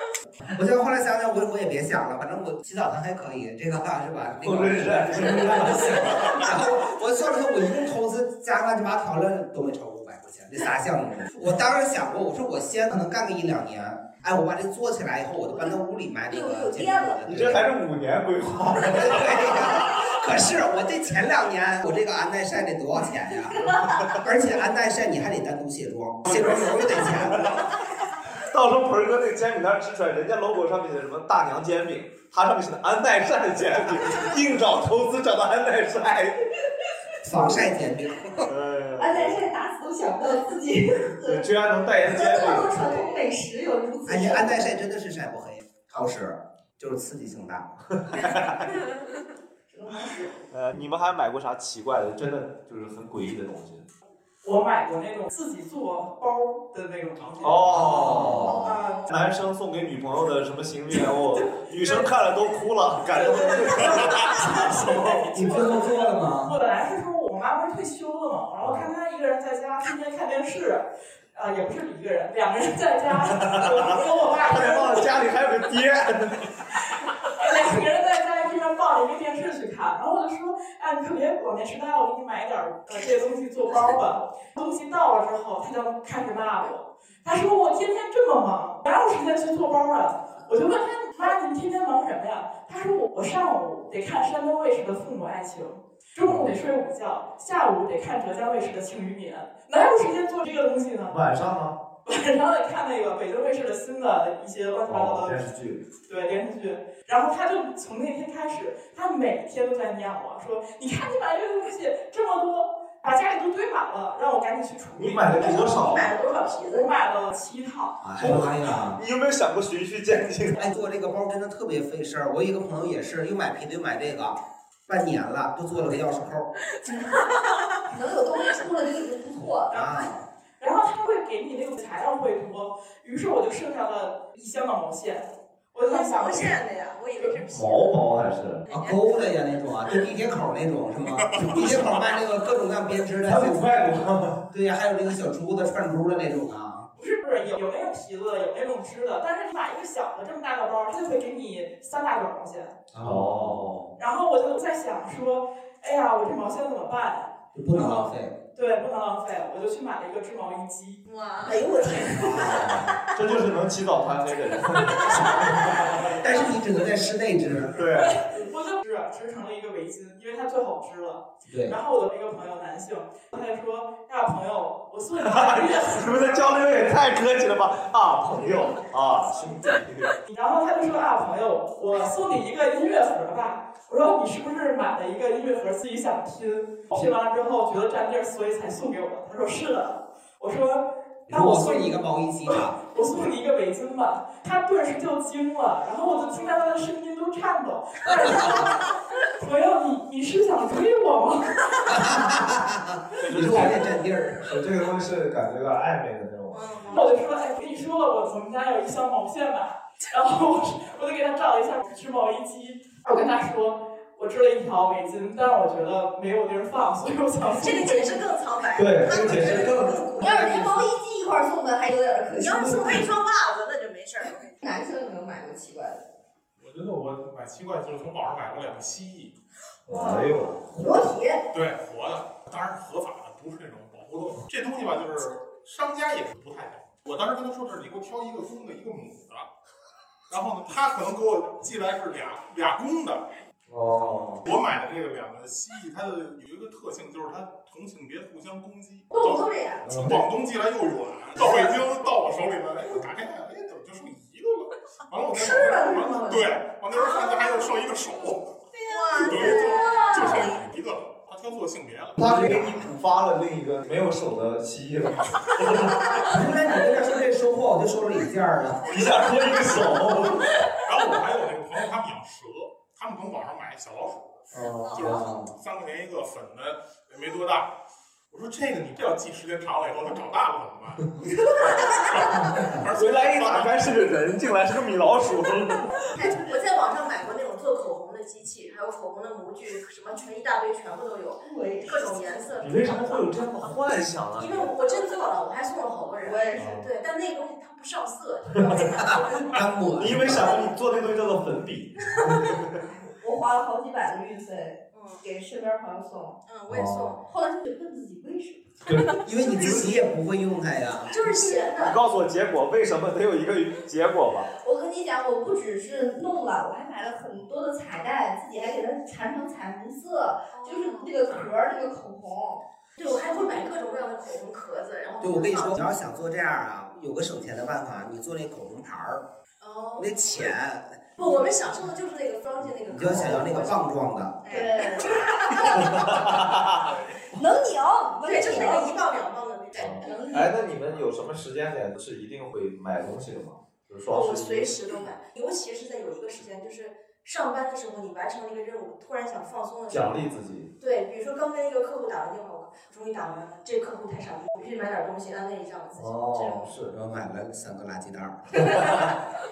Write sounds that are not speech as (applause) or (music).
我就后来想想，我我也别想了，反正我洗澡堂还可以，这个啊是吧？那个我认识然后我算了算，我一共投资加乱七八糟调料都没超过五百块钱，这仨项目。我当时想过，我说我先可能干个一两年，哎，我把这做起来以后，我就搬到屋里卖这个煎饼果子。你这还是五年规 (laughs) 划，可是我这前两年，我这个安耐晒得多少钱呀？而且安耐晒你还得单独卸妆，卸妆油又得钱。 (laughs) 到时候盆儿哥那个煎饼摊吃出来，人家 logo 上面写的什么大娘煎饼，他上面写的安耐晒煎饼，硬找投资找到安耐晒。防晒煎饼，安哎在这打死都想不到自己呀，居然能代言煎中国饼，传 (laughs) 统美食有如此而且哎安耐晒真的是晒不黑，好使，就是刺激性大。呃，你们还买过啥奇怪的，真的就是很诡异的东西？我买过那种自己做包的那种东西。哦啊， (laughs) 男生送给女朋友的什么行李礼物，女生看了都哭了，感动。你最后做了吗？我本来是说我妈不是退休了嘛，然后看她一个人在家天天看电视， (laughs) 啊、也不是一个人，两个人在家，我跟我爸一差个点人忘了家里还有个爹。两个人在家一边抱着一个电视去看，然后我就说，哎，你可别老年痴呆，我给你买点儿呃这些东西做包吧。东西到了之后，他就开始骂我，他说我天天这么忙，哪有时间去做包啊？我就问他，妈，你天天忙什么呀？他说我我上午得看山东卫视的《父母爱情》。中午得睡午觉，下午得看浙江卫视的《庆余年》，哪有时间做这个东西呢？晚上呢？晚上得看那个北京卫视的新的一些乱七八糟的哦电视剧。对电视剧，然后他就从那天开始，他每天都在念我说：“你看你买这个东西这么多，把家里都堆满了，让我赶紧去处理。”你买了多少你买了多少皮我子？买了七套，(laughs) 哎啊呀，你有没有想过循序渐进？哎，做这个包真的特别费事儿。我有一个朋友也是，又买皮的又买这个，半年了，就做了个钥匙扣能有东西出了就已经不错了。啊。然后他会给你那个材料会多，于是我就剩下了一箱的毛线。我就在毛想，线的呀，我以为是毛包还是啊，勾的呀那种啊，就地铁口那种是吗？ (laughs) 地铁口卖那个各种各样编织的，还有外国，对呀，还有那个小猪的串珠的那种啊。不是不是，有有那种皮子的，有那种织的，但是你买一个小的这么大个包，它就会给你三大卷毛线。哦，然后我就在想说，哎呀，我这毛线怎么办呀？不能浪费。对，不能浪费，我就去买了一个织毛衣机。哇！哎呦我天！这就是能起早贪黑的人。但是你只能在室内织。对， (laughs) 我就织织成了一个围巾，因为它最好织了。对然后我的那个朋友男性，他就说：“呀，朋友，我送你一 (laughs) 你们的交流也太客气了吧？啊，朋友啊，兄弟，然后他就说啊，朋友，我送你一个音乐盒吧。我说你是不是买了一个音乐盒自己想拼？拼完了之后觉得占地儿，所以才送给我的？他说是的。我说那我送送你一个毛衣机吧。我送你一个围巾吧。他顿时就惊了，然后我就听到他的声音都颤抖。朋友，你你是想追我吗？你说我也占地儿。我啊这个东西是感觉有点暧昧的那种。我就说，哎，跟你说了，我我们家有一箱毛线吧。然后我我就给他照了一下织毛衣机，我跟他说，我织了一条围巾，但是我觉得没有地儿放，所以我想这个解释更苍白。对他这个解释更要是连毛衣机一块儿送的，还有点儿可嗯你惜。要是送他一双袜子，那就没事儿。男生有没有买过奇怪的？我觉得我买奇怪就是从网上买过两个蜥蜴，哎呦，活体对，活的，当然是合法的，不是那种保护动物。这东西吧，就是商家也是不太懂。我当时跟他说的是，你给我挑一个公的，一个母的。然后呢，他可能给我寄来是俩俩公的，哦，我买的这个两个蜥蜴，它的有一个特性就是它同性别互相攻击。动物都这样。从广东寄来又远，到北京到我手里了，哎，我打开看，哎，怎么就剩一个了？完了我再吃了完了，对，往那边看，它还有剩一个手，哇等于就就剩一个了，它挑错性别 (laughs) 了。他是给你补发了另一个没有手的蜥 (laughs) 蜴吧？后来你跟他说这收获，我就收了一件儿了。一下多一个手， (laughs) 然后我还有那个朋友，他们养蛇，他们从网上买小老鼠，哦，三块钱一个，粉的没多大。我说这个你这要记时间长了以后，它长大了怎么办？而且回来一打开是个人，进来是个米老鼠。哎，我在网上买过那种做口红的机器，还有口红的模具，什么全一大堆，全部都有，各种颜色。你为什么会有这样的幻想啊因？为我真做了，我还送了好多人。我也是哦对，但那个东西它不上色，你知道 (laughs) 吗？干抹。你因为想着你做那东西叫做粉笔，我花了好几百的运费嗯给身边朋友送，哦嗯，我也送，后来就得问自己为什么。因为你自己也不会用它呀。就是闲你的。告诉我结果，为什么得有一个结果吧？我跟你讲，我不只是弄了，我还买了很多的彩带，自己还给它缠成彩虹色，就是那个壳儿，那个口红。哦对，我还会买各种各样的口红壳子，然后对，我跟你嗯说，你要想做这样啊，有个省钱的办法，你做那口红牌儿，哦，那钱不，我们享受的就是那个装进那个你口就红。想要那个棒状的，哎，对，能拧，能对，就是拧那个一磅两磅的那种。能拧。哎，那你们有什么时间点是一定会买东西的吗？就是双我十一。随时都买，尤其是在有一个时间，就是上班的时候，你完成了一个任务，突然想放松的时候奖，励自己。对，比如说刚跟一个客户打完电话，我终于打完了，这个客户太傻逼，我必须买点东西安慰一下我自己。这种哦，是。然后买了三个垃圾袋儿。